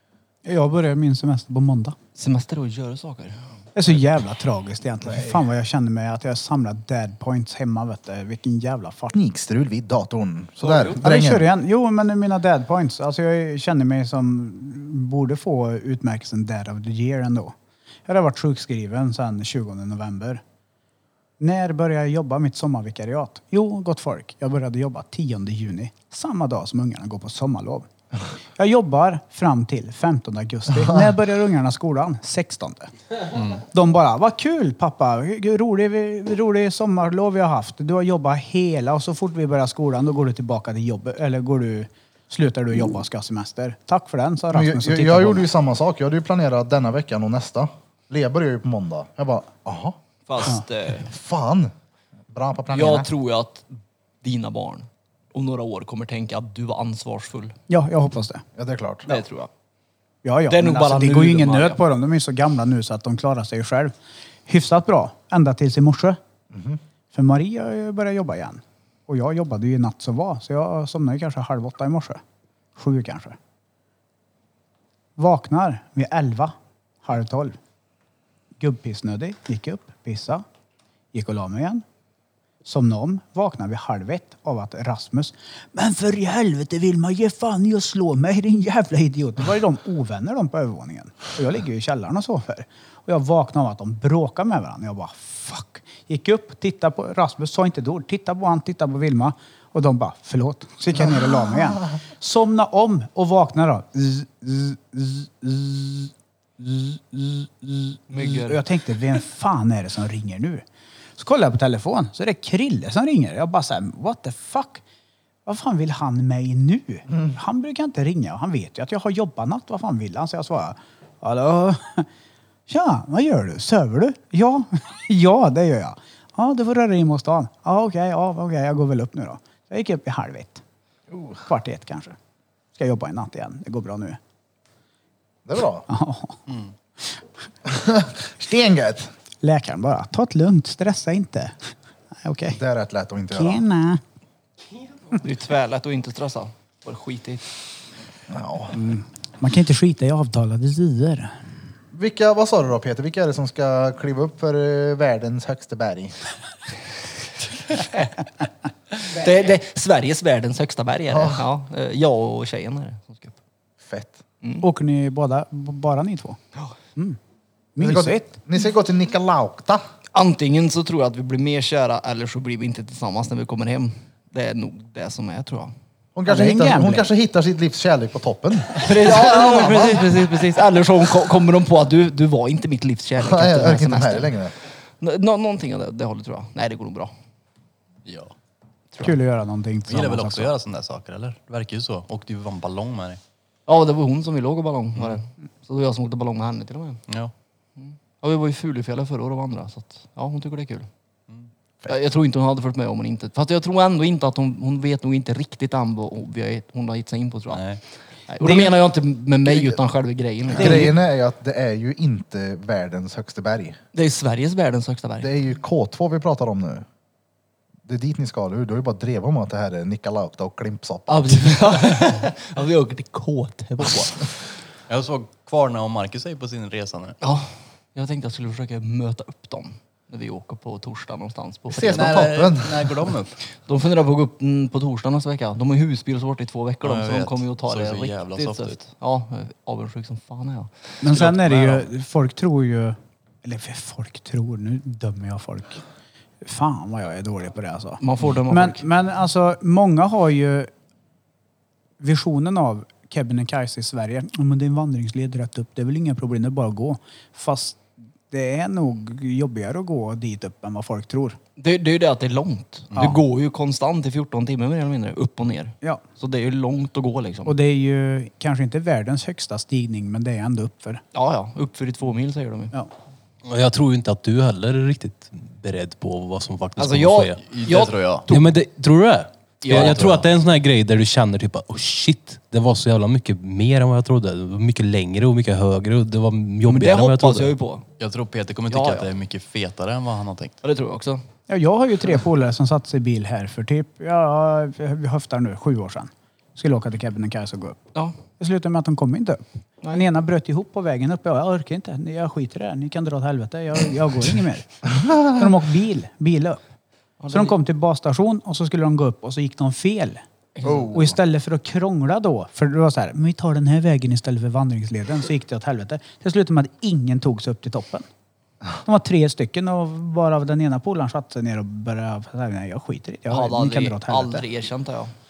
Jag börjar min semester på måndag. Semester och göra saker. Det är så jävla tragiskt egentligen. Fan vad jag kände mig att jag samlade dead points hemma vet du. Vilken jävla fart. Mm. Teknikstrul vid datorn. Sådär, Ja, vi kör drängen. igen. Jo, men mina dead points. Alltså jag känner mig som borde få utmärkelsen dead of the year ändå. Jag har varit sjukskriven sedan 20 november. När började jag jobba mitt sommarvikariat? Jo, gott folk, jag började jobba 10 juni. Samma dag som ungarna går på sommarlov. Jag jobbar fram till 15 augusti. När börjar ungarna skolan? 16. De bara, vad kul pappa, Hur rolig, vi- rolig sommarlov vi har haft. Du har jobbat hela och så fort vi börjar skolan då går du tillbaka till jobbet, eller går du, slutar du jobba och ska ha semester. Tack för den, sa Men Rasmus jag, och jag, tittade jag på gjorde mig. ju samma sak. Jag hade ju planerat denna veckan och nästa. Lea börjar ju på måndag. Jag bara, aha, Fast eh, fan. Bra på att planera. jag tror ju att dina barn om några år kommer tänka att du var ansvarsfull. Ja, jag hoppas det. Ja, det är klart. Det tror jag. Ja, ja. Det är men alltså, nog bara det nu går ju de ingen har nöd det. på dem. De är ju så gamla nu så att de klarar sig själv. Hyfsat bra, ända tills i morse. Mhm. För Maria har ju börjat jobba igen. Och jag jobbade ju i natt som var, så jag somnade ju kanske halv åtta i morse. Sju kanske. Vaknar vid elva, halv tolv. Gubbpissnödig, gick upp, pissa, gick och la mig igen. Somnade om, vaknade vid halv ett av att Rasmus Men för i helvete Vilma, ge fan i att slå mig din jävla idiot. Det var ju de ovänner de på övervåningen. Och jag ligger ju i källaren och sover. Och jag vaknade av att de bråkade med varandra. Jag bara fuck. Gick upp, tittade på Rasmus, sa inte ett ord. Tittade på han, tittade på Vilma. Och de bara förlåt. Så gick jag ner och la mig igen. Somna om och vakna då. Zzz, zzz, zzz, zzz. Myggor. Och jag tänkte, vem fan är det som ringer nu? Så kollar jag på telefon, så är det Krille som ringer. Jag bara såhär, what the fuck? Vad fan vill han mig nu? Han brukar inte ringa och han vet ju att jag har jobbat natt. Vad fan vill han? Så jag svarar, hallå? Tja, vad gör du? Söver du? Ja, ja det gör jag. Ja, du får röra dig in mot stan. Ja, okej, ja, okej, jag går väl upp nu då. Jag gick upp i halv ett. Kvart i ett kanske. Ska jobba i natt igen. Det går bra nu. Det är bra. Mm. Stengött! Läkaren bara, ta det lugnt, stressa inte. Nej, Okej. Det är rätt lätt att inte göra. Tjena. Det är ju tvärlätt att inte stressa. Bara skitigt. Ja. Man kan inte skita i avtalade tider. Vilka, vad sa du då Peter, vilka är det som ska kliva upp för eh, världens högsta berg? Det, det är Sveriges världens högsta berg är det. Ja, eh, jag och tjejen är det som ska upp. Fett. Åker ni båda, b- bara ni två? Ja. Mm. Ni ska, gå till, Mysigt. ni ska gå till Nikolaukta. Antingen så tror jag att vi blir mer kära eller så blir vi inte tillsammans när vi kommer hem. Det är nog det som är tror jag. Hon Ja, kanske, det är en hittar, hon gambling. kanske hittar sitt livs kärlek på toppen. Precis, ja, precis, precis, precis. Eller så ko- kommer de på att du, du var inte mitt livs kärlek Nej, jag efter den här orkar inte med det semestern. längre. Nå- nå- någonting av det, det hållet tror jag. Nej, det går nog bra. Ja. Kul att göra någonting Du gillar väl tillsammans också att göra sådana där saker eller? Det verkar ju så. Och du vann ballong med dig. Ja, det var hon som ville åka ballong var det. Så det var jag som åkte ballong med henne till och med. Ja. Ja, vi var i Fulufjällen förra året och andra så att, ja, hon tycker det är kul. Mm. Jag, jag tror inte hon hade följt med om hon inte... Fast jag tror ändå inte att hon, hon vet nog inte riktigt än vad hon- vi har gett- hon har gett sig in på tror jag. Nej. Nej, Och det menar jag inte med mig utan själva grejen. Grejen är ju att det är ju inte världens högsta berg. Det är Sveriges världens högsta berg. Det är ju K2 vi pratar om nu. Det är dit ni ska nu. Du har ju bara drev om att det här är Nikolaukta och Klimpsoppa. Absolut. ja, vi åker till K2. Jag såg Kvarna och Marcus är ju på sin resa nu. Ja, jag tänkte jag skulle försöka möta upp dem när vi åker på torsdag någonstans. På Ses fredag. på När, toppen. när går de upp? de funderar på att gå upp mm, på torsdag nästa vecka. De har husbil och så borta i två veckor Ja, de, jag så de vet. kommer ju att ta Såg det så jävla riktigt soft ut. tufft. Ja, jag är avundsjuk som fan är jag. alltså. Men sen är det ju, folk tror ju, eller för folk tror, nu dömer jag folk. Fan vad jag är dålig på det alltså. Man får döma Men, folk. men alltså, många har ju visionen av Kebnekaise i Sverige. Ja, men det är en vandringsled rätt upp. Det är väl inga problem, det är bara att gå. Fast det är nog jobbigare att gå dit upp än vad folk tror. Det, det är ju det att det är långt. Ja. Du går ju konstant i 14 timmar mer eller mindre, upp och ner. Ja. Så det är ju långt att gå liksom. Och det är ju kanske inte världens högsta stigning, men det är ändå uppför. ja, ja, upp för i två mil säger de ju. Ja. Och jag tror ju inte att du heller är riktigt beredd på vad som faktiskt Alltså kommer jag, ske. Det jag, tror jag. Ja, men det, tror du det? Ja, Ja, jag, det jag tror tror att det är en sån här grej där du känner typ att, oh shit, det var så jävla mycket mer än vad jag trodde. Det var mycket längre och mycket högre och det var men det jobbigare än vad jag hoppas jag trodde. ju på. Jag tror Peter kommer tycka Ja, ja. att det är mycket fetare än vad han har tänkt. Ja, det tror jag också. Ja, jag har ju tre polare som satt sig i bil här för typ, ja, vi höftar nu, sju år sedan. Skulle åka till Kebnekaise och gå upp. Ja. Det slutade med att de kom inte upp. Den ena bröt ihop på vägen upp. Jag orkar inte. Jag skiter i det här. Ni kan dra åt helvete. Jag, jag går inget mer. Så de åkte bil. Bil upp. Så de kom till basstation och så skulle de gå upp och så gick de fel. Oh. Och istället för att krångla då, för det var så här, men vi tar den här vägen istället för vandringsleden, så gick det åt helvete. Det slutade med att ingen tog sig upp till toppen. De var tre stycken och varav den ena polaren satte sig ner och började, så här, nej jag skiter i det. Jag hade Jag, ni kan aldrig, dra åt helvete. aldrig erkänt det jag.